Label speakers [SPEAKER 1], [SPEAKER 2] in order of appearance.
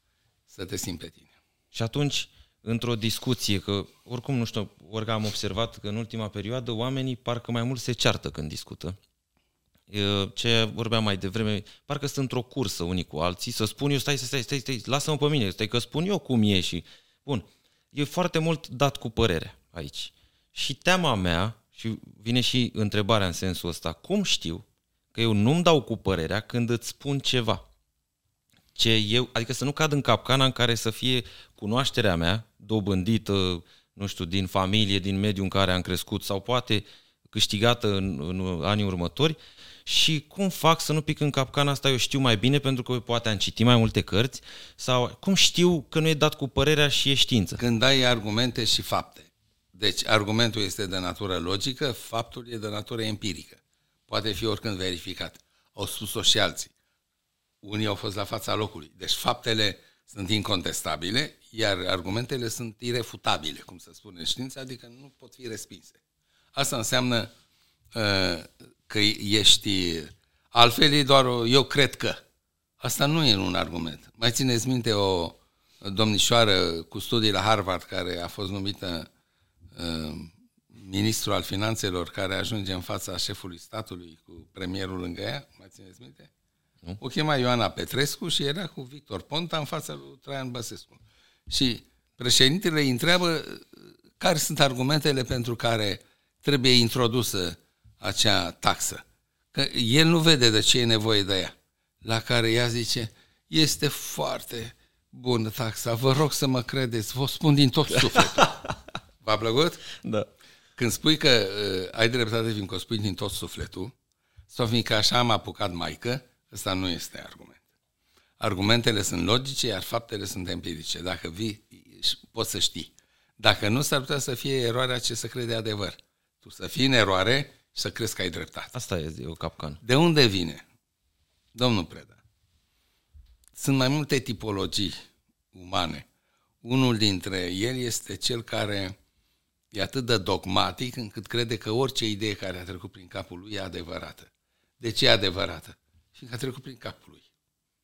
[SPEAKER 1] să te schimbi pe tine.
[SPEAKER 2] Și atunci, într-o discuție, că oricum nu știu, ori am observat că în ultima perioadă oamenii parcă mai mult se ceartă când discută. Ce vorbeam mai devreme, parcă sunt într-o cursă unii cu alții, să spun eu, stai, stai, stai, stai, lasă-mă pe mine, stai că spun eu cum e și... Bun, e foarte mult dat cu părerea aici. Și teama mea, și vine și întrebarea în sensul ăsta, cum știu că eu nu-mi dau cu părerea când îți spun ceva? Ce eu, adică să nu cad în capcana în care să fie cunoașterea mea dobândită, nu știu, din familie, din mediul în care am crescut sau poate câștigată în, în anii următori și cum fac să nu pic în capcana asta, eu știu mai bine pentru că poate am citit mai multe cărți sau cum știu că nu e dat cu părerea și e știință?
[SPEAKER 1] Când ai argumente și fapte. Deci argumentul este de natură logică, faptul e de natură empirică. Poate fi oricând verificat. Au spus-o și alții. Unii au fost la fața locului. Deci faptele sunt incontestabile, iar argumentele sunt irefutabile, cum se spune în știință, adică nu pot fi respinse. Asta înseamnă uh, că ești... Altfel e doar o, eu cred că. Asta nu e un argument. Mai țineți minte o domnișoară cu studii la Harvard care a fost numită uh, ministru al finanțelor care ajunge în fața șefului statului cu premierul lângă ea? Mai țineți minte? Nu? O chema Ioana Petrescu și era cu Victor Ponta în fața lui Traian Băsescu. Și președintele îi întreabă care sunt argumentele pentru care trebuie introdusă acea taxă. Că el nu vede de ce e nevoie de ea. La care ea zice, este foarte bună taxa, vă rog să mă credeți, vă spun din tot sufletul. V-a plăcut?
[SPEAKER 2] Da.
[SPEAKER 1] Când spui că uh, ai dreptate, fiindcă o spui din tot sufletul, sau fiindcă așa am apucat maică, ăsta nu este argument. Argumentele sunt logice, iar faptele sunt empirice. Dacă vii, poți să știi. Dacă nu, s-ar putea să fie eroarea ce să crede adevăr. Tu să fii în eroare și să crezi că ai dreptate.
[SPEAKER 2] Asta e o capcană.
[SPEAKER 1] De unde vine? Domnul Preda, sunt mai multe tipologii umane. Unul dintre ele este cel care e atât de dogmatic încât crede că orice idee care a trecut prin capul lui e adevărată. De ce e adevărată? Fiindcă a trecut prin capul lui.